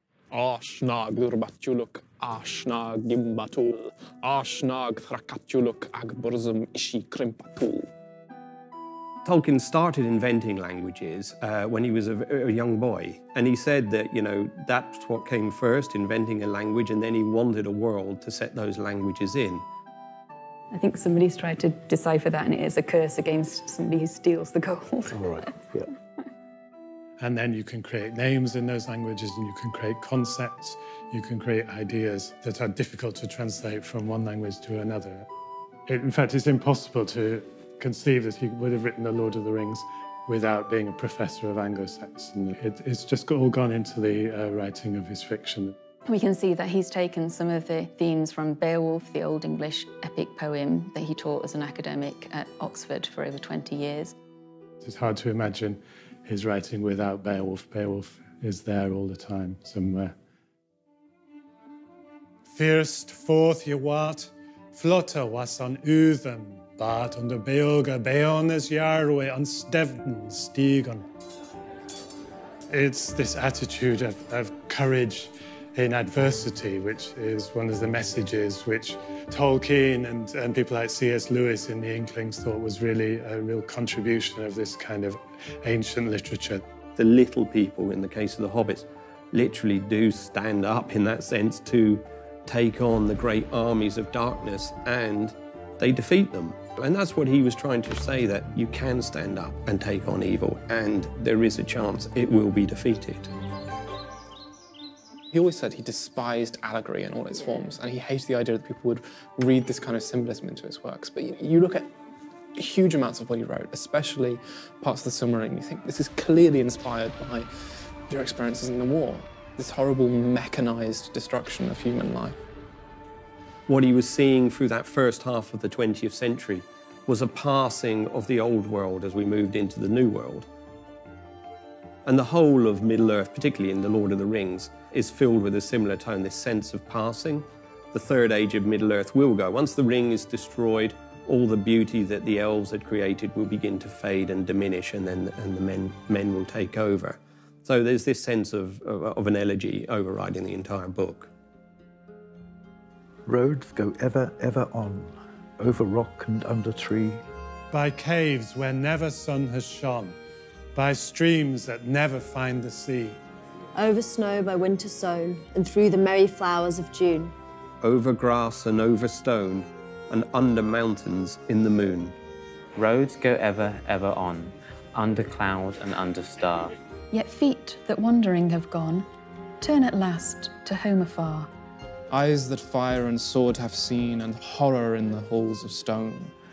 Ashnag lurbatuluk, ashnag gimbatul, ashnag thrakatuluk agburzum ishi krimpatul. Tolkien started inventing languages uh, when he was a, a, young boy. And he said that, you know, that's what came first, inventing a language, and then he wanted a world to set those languages in. I think somebody's tried to decipher that and it is a curse against somebody who steals the gold. All right, yeah. And then you can create names in those languages and you can create concepts, you can create ideas that are difficult to translate from one language to another. It, in fact, it's impossible to conceive that he would have written The Lord of the Rings without being a professor of Anglo-Saxon. It, it's just all gone into the uh, writing of his fiction. We can see that he's taken some of the themes from Beowulf, the Old English epic poem that he taught as an academic at Oxford for over 20 years. It's hard to imagine his writing without Beowulf. Beowulf is there all the time, somewhere. First forth je wat, flotte was on Uthem, but under Beoga Beones Yarwe on Stevden Stiegen. It's this attitude of, of courage in adversity, which is one of the messages which Tolkien and, and people like C.S. Lewis in the Inklings thought was really a real contribution of this kind of ancient literature. The little people, in the case of the hobbits, literally do stand up in that sense to take on the great armies of darkness and they defeat them. And that's what he was trying to say that you can stand up and take on evil, and there is a chance it will be defeated. He always said he despised allegory in all its forms, and he hated the idea that people would read this kind of symbolism into his works. But you, you look at huge amounts of what he wrote, especially parts of the Silmarillion, you think this is clearly inspired by your experiences in the war, this horrible mechanized destruction of human life. What he was seeing through that first half of the 20th century was a passing of the old world as we moved into the new world. And the whole of Middle Earth, particularly in The Lord of the Rings, is filled with a similar tone, this sense of passing. The third age of Middle Earth will go. Once the ring is destroyed, all the beauty that the elves had created will begin to fade and diminish, and then and the men, men will take over. So there's this sense of, of, of an elegy overriding the entire book. Roads go ever, ever on, over rock and under tree. By caves where never sun has shone, by streams that never find the sea. Over snow by winter sown, and through the merry flowers of June. Over grass and over stone, and under mountains in the moon. Roads go ever, ever on, under cloud and under star. Yet feet that wandering have gone turn at last to home afar. Eyes that fire and sword have seen, and horror in the halls of stone.